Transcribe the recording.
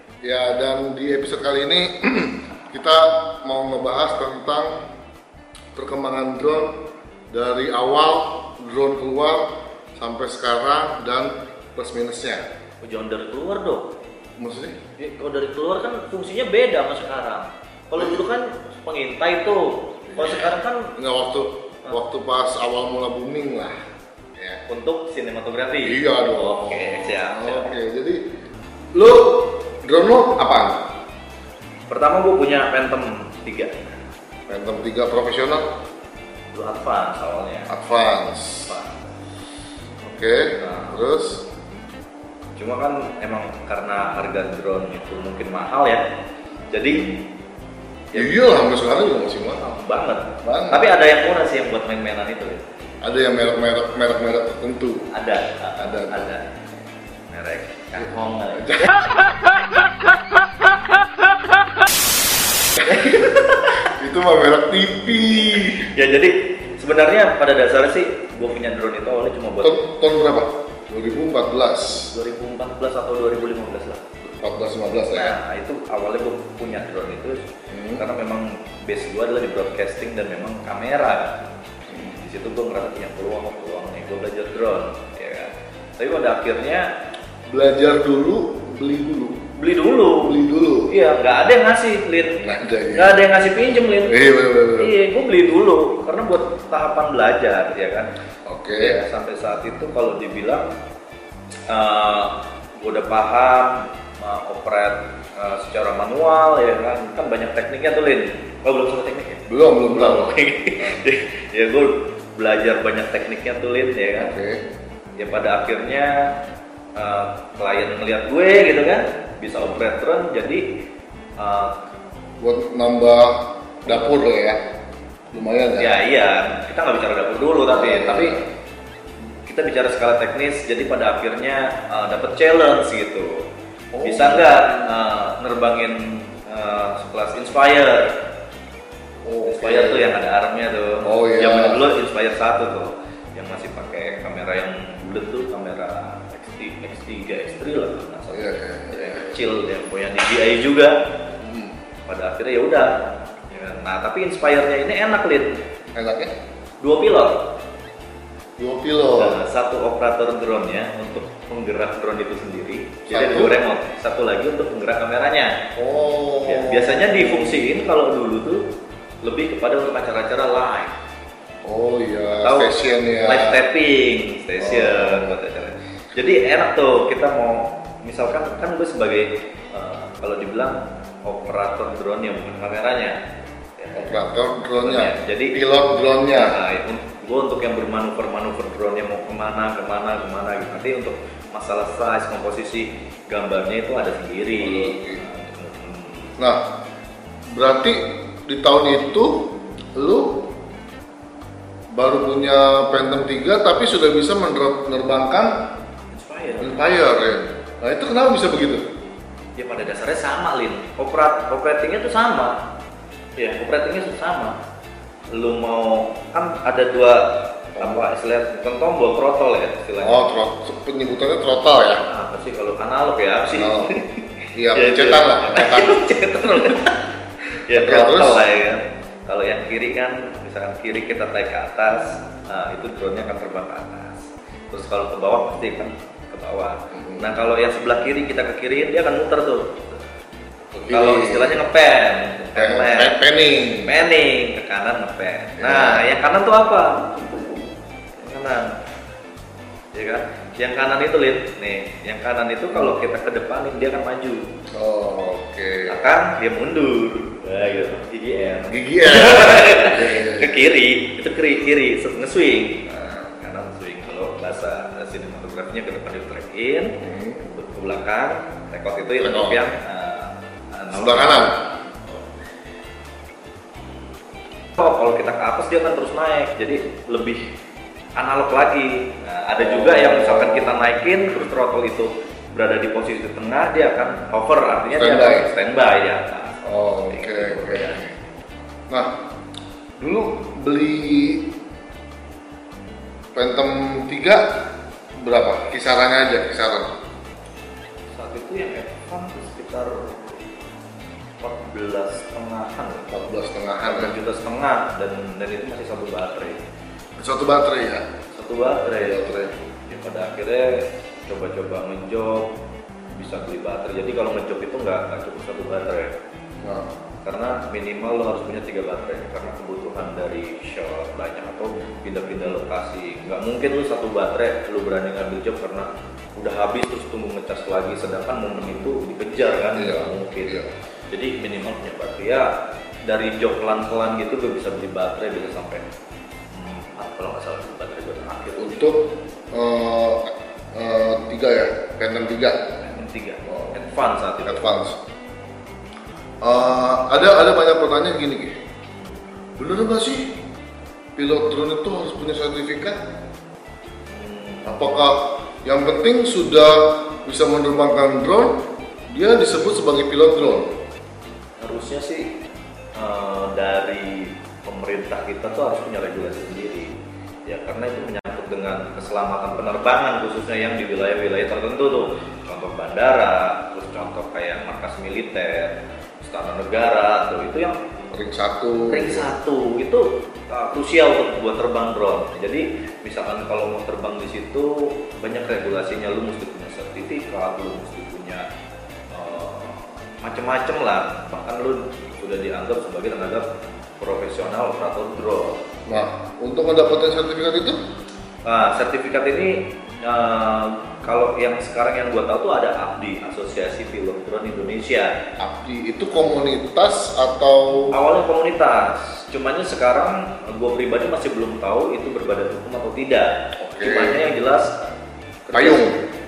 Ya, dan di episode kali ini kita mau ngebahas tentang perkembangan drone dari awal drone keluar sampai sekarang dan plus minusnya. Oh, Jangan dari keluar dong. Maksudnya? Eh, Kalau dari keluar kan fungsinya beda sama sekarang. Kalau dulu kan pengintai tuh. Kalau sekarang kan Enggak waktu waktu pas awal mula booming lah. Ya. untuk sinematografi. Iya dong. Oke, siap. siap. Oke, jadi lu drone lu apaan? Pertama gue punya Phantom 3. Phantom 3 profesional Dulu advance awalnya. advance. Advance. Oke, Nah. terus Cuma kan emang karena harga drone itu mungkin mahal ya. Jadi ya iyalah sampai sekarang juga masih mahal. mahal banget. Banget. Tapi ada yang murah sih yang buat main-mainan itu. ya. ada yang merek-merek merek-merek tertentu Ada. Ada. Ada. Merek. Kahong. itu mah merek TV ya jadi sebenarnya pada dasarnya sih gue punya drone itu awalnya cuma buat tahun, tahun berapa 2014 2014 atau 2015 lah 14 15 ya nah itu awalnya gue punya drone itu Hmm. karena memang base gue adalah di broadcasting dan memang kamera Hmm. di situ gue ngerasa punya peluang oh, peluang nih gue belajar drone ya kan tapi pada akhirnya belajar dulu beli dulu beli dulu beli dulu iya nggak ada yang ngasih lin Nggak ada, iya. nggak ada yang ngasih pinjem lin iya bener bener bener. iya gue beli dulu karena buat tahapan belajar ya kan oke Ya, sampai saat itu kalau dibilang uh, gue udah paham uh, operate uh, secara manual ya kan kan banyak tekniknya tuh Lin oh belum sama tekniknya belum belum belum Oke. ya gue belajar banyak tekniknya tuh Lin ya kan oke ya pada akhirnya uh, klien ngeliat gue gitu kan bisa operate drone jadi uh, buat nambah dapur lah ya lumayan ya Ya iya, kita nggak bicara dapur dulu tapi Iya. tapi kita bicara skala teknis. Jadi pada akhirnya uh, dapat challenge gitu. Oh. Bisa nggak uh, nerbangin uh, sekelas Inspire? Oh, Inspire oke. tuh ya. yang ada armnya tuh. Oh, iya. Zaman dulu Inspire satu tuh, yang masih pakai kamera yang bulat tuh kamera X3, X3, X3 lah kalau nggak salah. Iya, iya, iya. Yang kecil yang punya DJI juga. Hmm. Pada akhirnya ya udah. Ya, Nah tapi Inspire-nya ini enak lid enaknya dua pilot. ya? dua kilo Nah, satu operator drone nya untuk penggerak drone itu sendiri jadi ada Satu. dua remote satu lagi untuk penggerak kameranya oh Ya, biasanya difungsiin kalau dulu tuh lebih kepada untuk acara-acara live oh iya atau station ya live taping Oh. station buat acara jadi enak tuh kita mau misalkan kan gue sebagai eh, kalau dibilang operator drone yang bukan kameranya Ya, operator drone-nya Jadi- pilot drone-nya Nah, gue untuk yang bermanuver-manuver drone yang mau kemana, kemana, kemana gitu. Nanti untuk masalah size, komposisi gambarnya itu ada sendiri. Oke. Nah, berarti di tahun itu lu baru punya Phantom 3 tapi sudah bisa mener- menerbangkan Inspire. Empire ya. Nah, itu kenapa bisa begitu? Hmm. Ya pada dasarnya sama, Lin. Operat, operatingnya tuh sama. Ya, operatingnya tuh sama. Lu mau kan ada dua apa istilah bukan tombol throttle ya istilahnya. Oh, trot, penyebutannya throttle ya. Apa sih kalau analog ya apa sih? Oh. Iya, Ya, pencetan iya. lah, pencetan. Cetar. ya Terus? throttle lah ya kan. Kalau yang kiri kan, misalkan kiri kita tarik ke atas, nah, itu drone-nya akan terbang ke atas. Terus kalau ke bawah pasti kan ke bawah. Mhm. Nah kalau yang sebelah kiri kita ke kiri, dia akan muter tuh. Kiri. Kalau istilahnya ngepen, Pen- iya, ngepen. pen- Penning. Manning ke kanan ngepen. Ya. Nah, yang kanan tuh apa? Yang kanan. Ya kan? Yang kanan itu lid. Nih, yang kanan itu kalau kita ke depanin dia akan maju. Oh, oke. Akan dia mundur. Iya. Nah, gitu. GGM. Gigi ya. Ke kiri, itu kiri kiri, set- nge-swing. Nah, kanan swing kalau bahasa sinematografinya ke depan di track in, ke ke belakang, rekod itu yang Record. yang eh, analog. Sebelah kanan. Oh, kalau kita ke atas dia akan terus naik, jadi lebih analog lagi. Nah, ada juga yang misalkan kita naikin, terus throttle itu berada di posisi tengah, dia akan hover, artinya dia Standby. akan standby ya. atas. Oh, oke, oke. Nah, dulu beli Phantom 3 berapa? Kisarannya aja, kisaran. Saat itu yang kan sekitar 14 setengahan 14 setengahan ya. 14 juta setengah dan dan itu masih satu baterai Satu baterai ya. Iya, satu baterai Baterai. ya pada akhirnya coba-coba ngejob bisa beli baterai jadi kalau ngejob itu nggak nggak cukup satu baterai Nah, karena minimal lo harus punya tiga baterai karena kebutuhan dari shell banyak atau pindah-pindah lokasi nggak mungkin lo satu baterai lo berani ngambil job karena udah habis terus tunggu ngecas lagi sedangkan momen itu dikejar kan Iya, nggak mungkin iya. jadi minimal punya baterai ya dari job pelan-pelan gitu gue bisa beli baterai bisa sampai empat kalau nggak salah beli baterai gue terakhir untuk eh, eh, tiga ya, Phantom 3 yang tiga advance saat itu advance. Eh, ada ada banyak pertanyaan gini Ki. Bener nggak sih pilot drone itu harus punya sertifikat? Apakah yang penting sudah bisa menerbangkan drone, dia disebut sebagai pilot drone? harusnya sih eh, dari pemerintah kita tuh harus punya regulasi sendiri ya karena itu menyangkut dengan keselamatan penerbangan khususnya yang di wilayah-wilayah tertentu tuh contoh bandara terus contoh kayak markas militer istana negara tuh itu yang Ring satu. ring satu itu uh, krusial untuk buat terbang drone. Jadi misalkan kalau mau terbang di situ banyak regulasinya, lu mesti punya sertifikat, lu mesti punya uh, macem-macem lah. Bahkan lu sudah dianggap sebagai tenaga profesional operator drone. Nah, untuk mendapatkan sertifikat itu, Nah, sertifikat ini uh, kalau yang sekarang yang gua tahu tuh ada APDI, Asosiasi Pilot Drone Indonesia. APDI itu komunitas atau awalnya komunitas cumannya sekarang gue pribadi masih belum tahu itu berbadan hukum atau tidak Oke. cumannya yang jelas kerja- Payung.